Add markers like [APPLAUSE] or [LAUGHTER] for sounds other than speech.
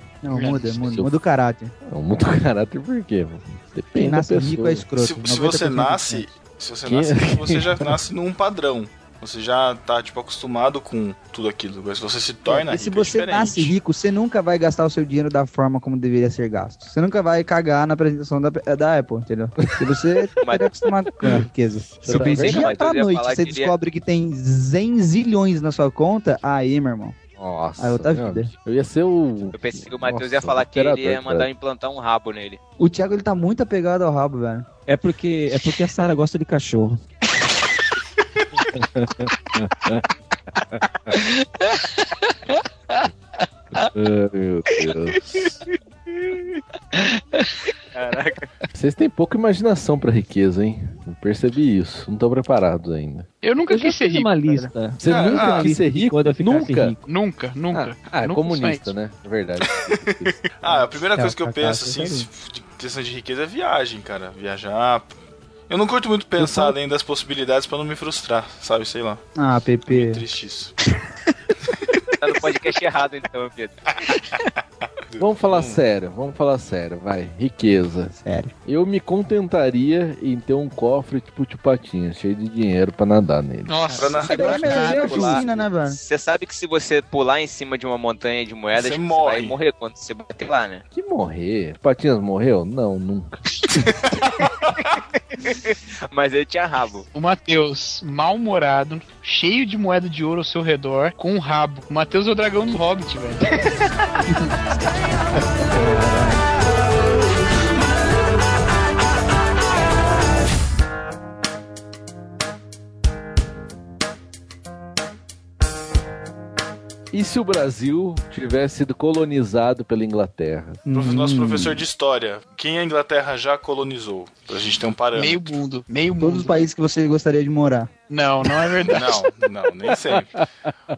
Não, muda, muda. Seu- Muda o caráter. Não muda o [LAUGHS] caráter por quê, mano? Quem Depende da nasce pessoa. rico é Se, escroto. se você 90% nasce. Se você Que- nasce, você já nasce num padrão. Você já tá, tipo, acostumado com tudo aquilo. Mas se você se torna E se rico, é você diferente. nasce rico, você nunca vai gastar o seu dinheiro da forma como deveria ser gasto. Você nunca vai cagar na apresentação da, da Apple, entendeu? Se [LAUGHS] você Mas- estiver acostumado com Hum. a riqueza. Se tá vendo? dia Mas eu pra ia noite é- falar você que iria- descobre que tem 100 zilhões na sua conta, aí, meu irmão, Nossa. Aí é outra não, vida. Eu ia ser o. Eu pensei que o Matheus Nossa, ia falar que ele ia imperador, mandar cara. implantar um rabo nele. O Thiago, ele tá muito apegado ao rabo, velho. É porque, é porque a Sara gosta [LAUGHS] de cachorro. Ai, Ah, meu Deus. Caraca. Vocês têm pouca imaginação pra riqueza, hein? Eu percebi isso. Não estão preparados ainda. Eu nunca Eu já quis ser fiz rico. uma lista. Você Ah, nunca ah, quis ser rico? Quando eu ficasse Nunca? rico. Nunca, Ah, nunca. ah, é Nunca comunista, sonhei. né? É verdade. Ah, a primeira É, coisa que eu pra penso, casa, assim, tá de questão de riqueza é viagem, cara. Viajar. Eu não curto muito pensar Então- além das possibilidades pra não me frustrar, sabe? Sei lá. Ah, Pepe. É Triste isso. Tá no podcast errado então, Pedro. Vamos falar sério, vamos falar sério, vai. Riqueza. Sério. Eu me contentaria em ter um cofre tipo de patinha, cheio de dinheiro pra nadar nele. Nossa, Pra Agora é melhor Caraca, a piscina, né, velho? Você sabe que se você pular em cima de uma montanha de moedas, Você você morre. vai morrer quando você bater lá, né? [LAUGHS] Que morrer? Patinhas morreu? Não, nunca. Mas ele tinha rabo. o Matheus, mal-humorado, cheio de moeda de ouro ao seu redor, com um rabo. O Matheus é o dragão do Hobbit, velho. E se o Brasil tivesse sido colonizado pela Inglaterra? Prof- Nosso [LAUGHS] professor de história. Quem a Inglaterra já colonizou? Pra gente ter um parâmetro. Meio mundo, meio Todos os mundo. países que você gostaria de morar. Não, não é verdade. Não, não, nem sempre.